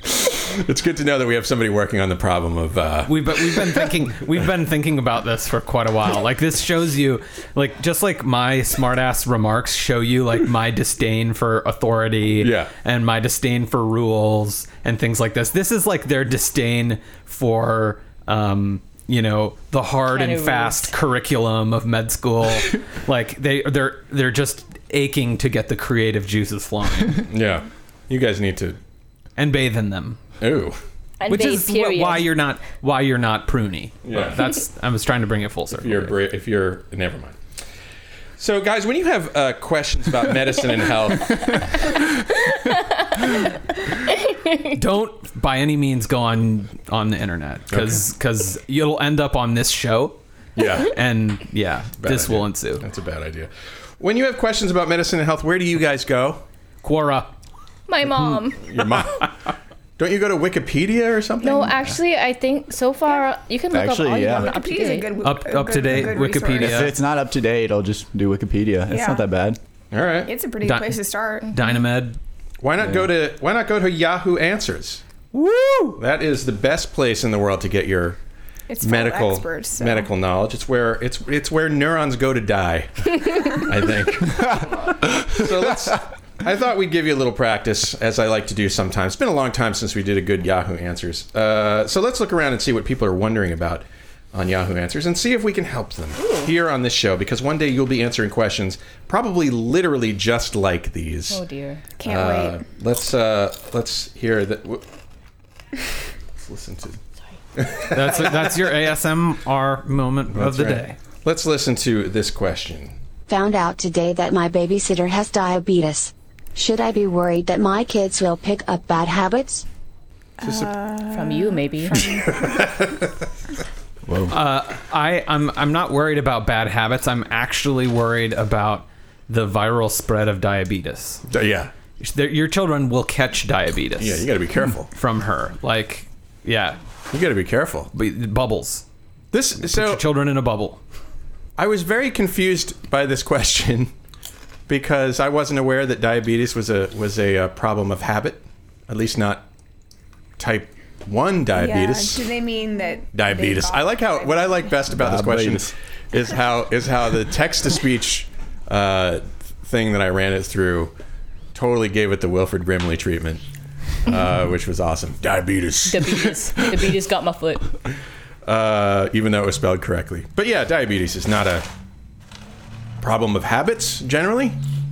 It's good to know that we have somebody working on the problem of. Uh, We've been, we've been thinking we've been thinking about this for quite a while. Like this shows you, like just like my smartass remarks show you, like my disdain for authority, Yeah. and my disdain for rules and things like this. This is like their disdain for, um, you know, the hard Kind and of fast curriculum of med school. like they they're they're just aching to get the creative juices flowing yeah, you guys need to. and bathe in them. Ooh. And which bathe, is wh- period. why you're not why you're not pruny. Yeah. But that's I was trying to bring it full circle. If you're bra- if you're never mind. So guys, when you have uh, questions about medicine and health, Don't by any means go on on the internet because you'll end up on this show yeah, and yeah, this will ensue. That's a bad idea. When you have questions about medicine and health, where do you guys go? Quora. My Hmm. mom. Your mom. Don't you go to Wikipedia or something? No, Oh, actually, I think so far you can look Actually, up all yeah. you want up to Wikipedia is a date. good w- Up- a up to date good Wikipedia. If resource. it's not up to date, I'll just do Wikipedia. It's Yeah. not that bad. All right. It's a pretty Di- good place to start. Dynamed. Why not go to Why not go to Yahoo Answers? Woo! That is the best place in the world to get your It's full of medical experts, so. medical knowledge. It's where it's it's where neurons go to die. I think. so let's. I thought we'd give you a little practice, as I like to do sometimes. It's been a long time since we did a good Yahoo Answers. Uh, so let's look around and see what people are wondering about on Yahoo Answers and see if we can help them here on this show, because one day you'll be answering questions probably literally just like these. Oh dear. Can't Uh, wait. let's uh, let's hear that. W- let's listen to. That's that's your ASMR moment of the That's right. day. Let's listen to this question Found out today that my babysitter has diabetes. Should I be worried that my kids will pick up bad habits? from you, maybe. Whoa. Uh, I, I'm I'm not worried about bad habits. I'm actually worried about the viral spread of diabetes. Uh, Yeah. Your children will catch diabetes. Yeah, you gotta be careful. From her. Like, yeah. You gotta be careful. But bubbles. This Put so your children in a bubble. I was very confused by this question because I wasn't aware that diabetes was a was a, uh problem of habit, at least not type one diabetes. Yeah, do they mean that diabetes. I like how what I like best about this question Diabetes. is how is how the text to speech uh, thing that I ran it through totally gave it the Wilfred Brimley treatment, uh, which was awesome. Diabetes, the beatus. The beatus got my foot. uh, even though it was spelled correctly. But yeah, diabetes is not a problem of habits generally.